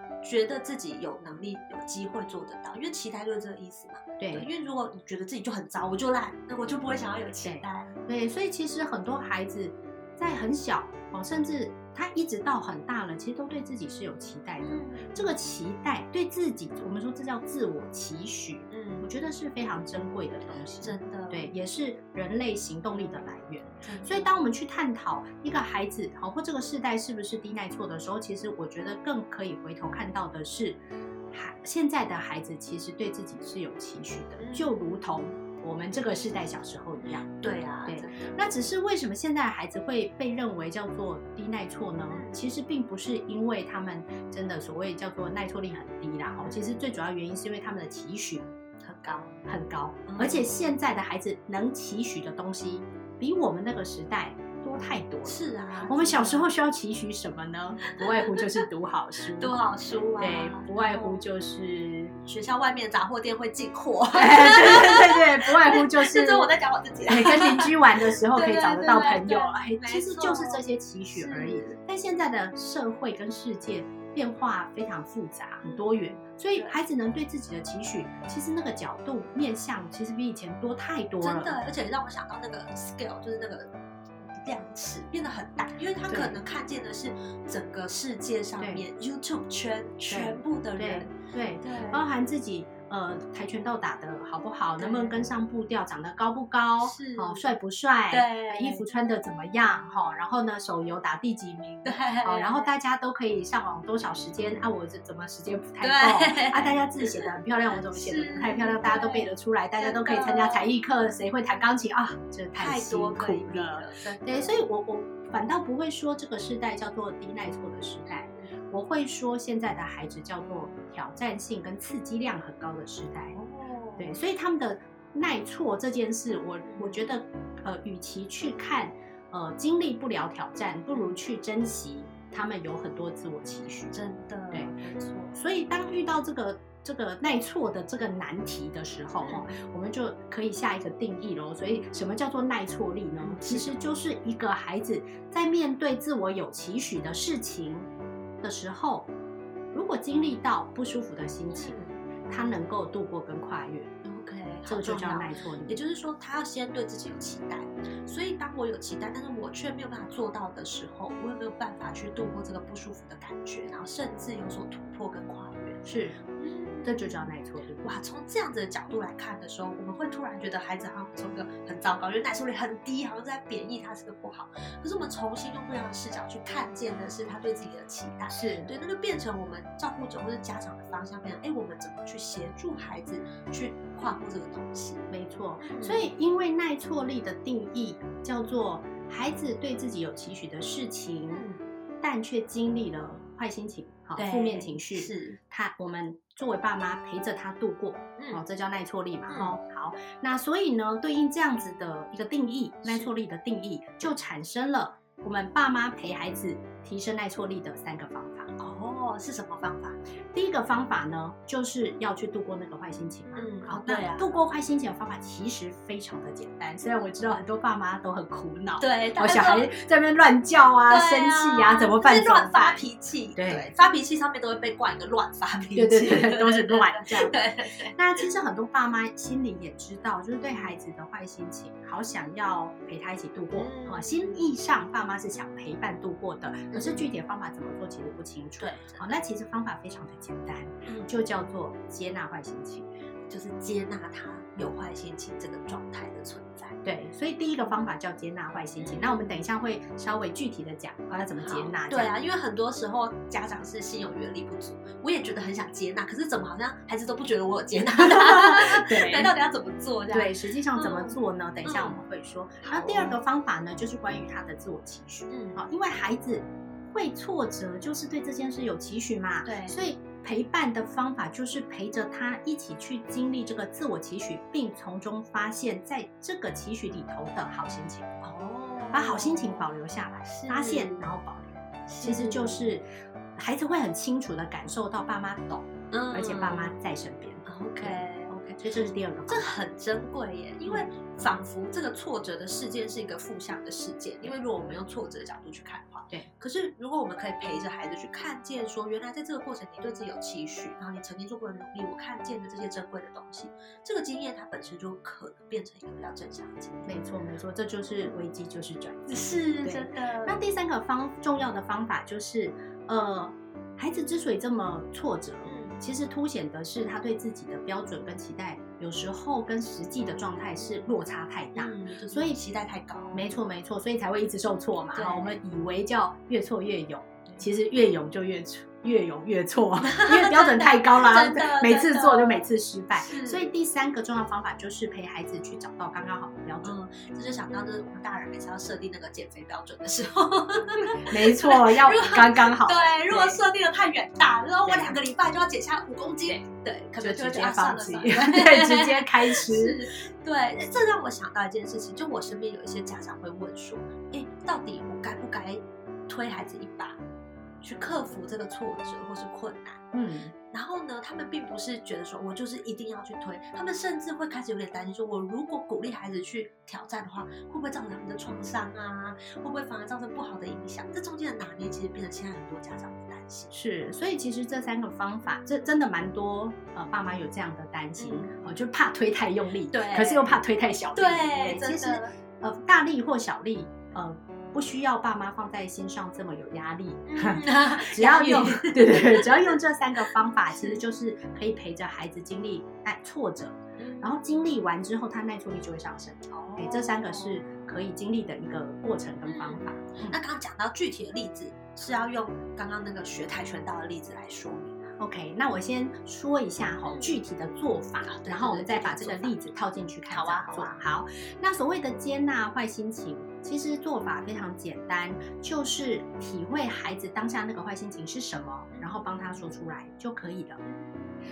觉得自己有能力、有机会做得到，因为期待就是这个意思嘛。因对为如果你觉得自己就很糟，我就烂，那我就不会想要有期待。对，所以其实很多孩子在很小哦，甚至他一直到很大了，其实都对自己是有期待的。嗯这个期待对自己，我们说这叫自我期许，我嗯，觉得是非常珍贵的东西。真的，对，也是人类行动力的来源。真的，所以，当我们去探讨一个孩子好或这个世代是不是低耐挫的时候，其实我觉得更可以回头看到的是，孩现在的孩子其实对自己是有期许的，嗯就如同我们这个世代小时候一样。对啊，对真的那只是为什么现在孩子会被认为叫做低耐挫呢？其实并不是因为他们真的所谓叫做耐挫力很低啦，哦，其实最主要原因是因为他们的期许很高，很高嗯，而且现在的孩子能期许的东西比我们那个时代多太多了。是啊，我们小时候需要期许什么呢？不外乎就是读 好书，读好书啊，对，不外乎然就是，后学校外面的杂货店会进货， 对对对对，不外乎哎就是哦这我在讲我自己，啊你哎跟邻居玩的时候可以找得到对对对朋友对哎，没其实就是错这些 期许而已是。但现在的社会跟世界变化非常复杂，很多元，所嗯以对孩子能对自己的期许，其实那个角度面向其实比以前多太多了。真的，而且让我想到那个 scale，就是那个量尺变得很大，因为他对可能看见的是整个世界上对面 YouTube 圈全部的对哦人，对，对，包含自己呃跆拳道打得好不好，对能不能跟上步调，长得高不高，是哦帅不帅，对呃衣服穿得怎么样，哈、然后呢手游打第几名，对，哦，然后大家都可以上网多少时间啊？我这怎么时间不太对够啊？大家字写的很漂亮，我怎么写的不太漂亮？是大家都背得出来，大家都可以参加才艺课，谁会弹钢琴啊？这太太辛多可以苦比了。了，真的对，所以我我反倒不会说这个时代叫做低耐挫的时代，嗯我会说现在的孩子叫做挑战性跟刺激量很高的时代。哦对，所以他们的耐挫这件事，我我觉得，呃，与其去看，呃，经历不了挑战，不如去珍惜他们有很多自我期许。真的，对没错，所以当遇到这个这个耐挫的这个难题的时候，哦，我们就可以下一个定义喽。所以什么叫做耐挫力呢嗯？其实就是一个孩子在面对自我有期许的事情的时候，如果经历到不舒服的心情，他能够度过跟跨越。嗯，OK，这好个就重叫要。耐挫力。也就是说，他要先对自己有期待，所以当我有期待，但是我却没有办法做到的时候，我有没有办法去度过这个不舒服的感觉，然后甚至有所突破跟跨越？是，这就叫耐挫力。哇，从这样子的角度来看的时候，我们会突然觉得孩子好像从一个很糟糕，就是耐受力很低，好像在贬义他是个不好。可是我们重新用不一样的视角去看见的是他对自己的期待，是对，那就变成我们照顾者或者家长的方向，变成哎，我们怎么去协助孩子去跨过这个东西？没错。所以，因为耐挫力的定义叫做孩子对自己有期许的事情，但却经历了坏心情、好对负面情绪，是，他我们作为爸妈陪着他度过，哦嗯，，这叫耐挫力嘛，嗯哦，好，那所以呢，对应这样子的一个定义，是耐挫力的定义就产生了我们爸妈陪孩子提升耐挫力的三个方法。哦，是什么方法？第一个方法呢，就是要去度过那个坏心情嘛。嗯好，对那啊，度过坏心情的方法其实非常的简单，虽然我知道很多爸妈都很苦恼，对，我小孩在那边乱叫啊、对生气啊，怎么办？就是怎么乱发办？脾气，对发脾气上面都会被冠一个乱发脾气，对对 对，都是乱这样对。对对，那其实很多爸妈心里也知道，就是对孩子的坏心情，好想要陪他一起度过嗯啊、心意上爸妈是想陪伴度过的，可是嗯具体的方法怎么做其实不清楚。对，好、那其实方法非常的简单，嗯就叫做接纳坏心情。就是接纳他有坏心情这个状态的存在。对，所以第一个方法叫接纳坏心情。那我们等一下会稍微具体的讲啊，要怎么接纳。对啊，， 因为很多时候家长是心有余而力不足，我也觉得很想接纳，可是怎么好像孩子都不觉得我有接纳 他？对那到底要怎么做？这样对，，实际上怎么啊嗯做呢？等一下我嗯们会说。好那第二个方法呢，就是关于他的自我期许。嗯，好，因为孩子会挫折，就是对这件事有期许嘛。对所以陪伴的方法就是陪着他一起去经历这个自我期许，并从中发现在这个期许里头的好心情，哦把好心情保留下来，是嗯发现然后保留，其实就是孩子会很清楚的感受到爸妈懂，嗯而且爸妈在身边。 OK。 OK，所以这是第二个方这法。很珍贵耶，因为嗯仿佛这个挫折的事件是一个负向的事件，因为如果我们用挫折的角度去看的话，对。可是如果我们可以陪着孩子去看见，说原来在这个过程你对自己有期许，然后你曾经做过的努力，我看见的这些珍贵的东西，这个经验它本身就可能变成一个比较正向的经没错，没错，这就是危机就是转机。验。是对真的，那第三个方重要的方法就是，呃，孩子之所以这么挫折，嗯其实凸显的是他对自己的标准跟期待，有时候跟实际的状态是落差太大。嗯，就是所以期待太高，没错，没错，所以才会一直受挫嘛。对哈我们以为叫越挫越勇，其实越勇就越挫，越勇越 错，因为标准太高啦真的，每次真的做就每次失败。是所以第三个重要方法就是陪孩子去找到刚刚好的标准。嗯，这就想到就是我们大人每次要设定那个减肥标准的时候。没错，要 如果刚刚好。对，如果对设定的太远大，然后我对两个礼拜就要减下五公斤，对，可就能就直会接觉得啊算放了弃，算了， 对，直接开吃。是，对，这让我想到一件事情，就我身边有一些家长会问说，哎，到底我该不该推孩子一把，去克服这个挫折或是困难？嗯，然后呢，他们并不是觉得说我就是一定要去推，他们甚至会开始有点担心，说我如果鼓励孩子去挑战的话，会不会造成他们的创伤啊？会不会反而造成不好的影响？这中间的拿捏，其实变成现在很多家长的担心。是，所以其实这三个方法，这真的蛮多呃爸妈有这样的担心，哦，就怕推太用 力，对可是又怕推太小力，对，其真实的，呃大力或小力，呃不需要爸妈放在心上这么有压 力， 只要用 对对对，只要用这三个方法，其实就是可以陪着孩子经历耐挫折，然后后经历完之后，他耐挫力就会上升。哦对，这三个是可以经历的一个过程跟方法。那刚刚讲到具体的例子，是要用刚刚那个学跆拳道的例子来说明啊。 OK，那我先说一下哈、嗯具体的做法好，对然后我对们对再具体把的这做个法例子套进去看好啊怎么做好啊好，那所谓的接纳坏心情，其实做法非常简单，就是体会孩子当下那个坏心情是什么，然后帮他说出来就可以了。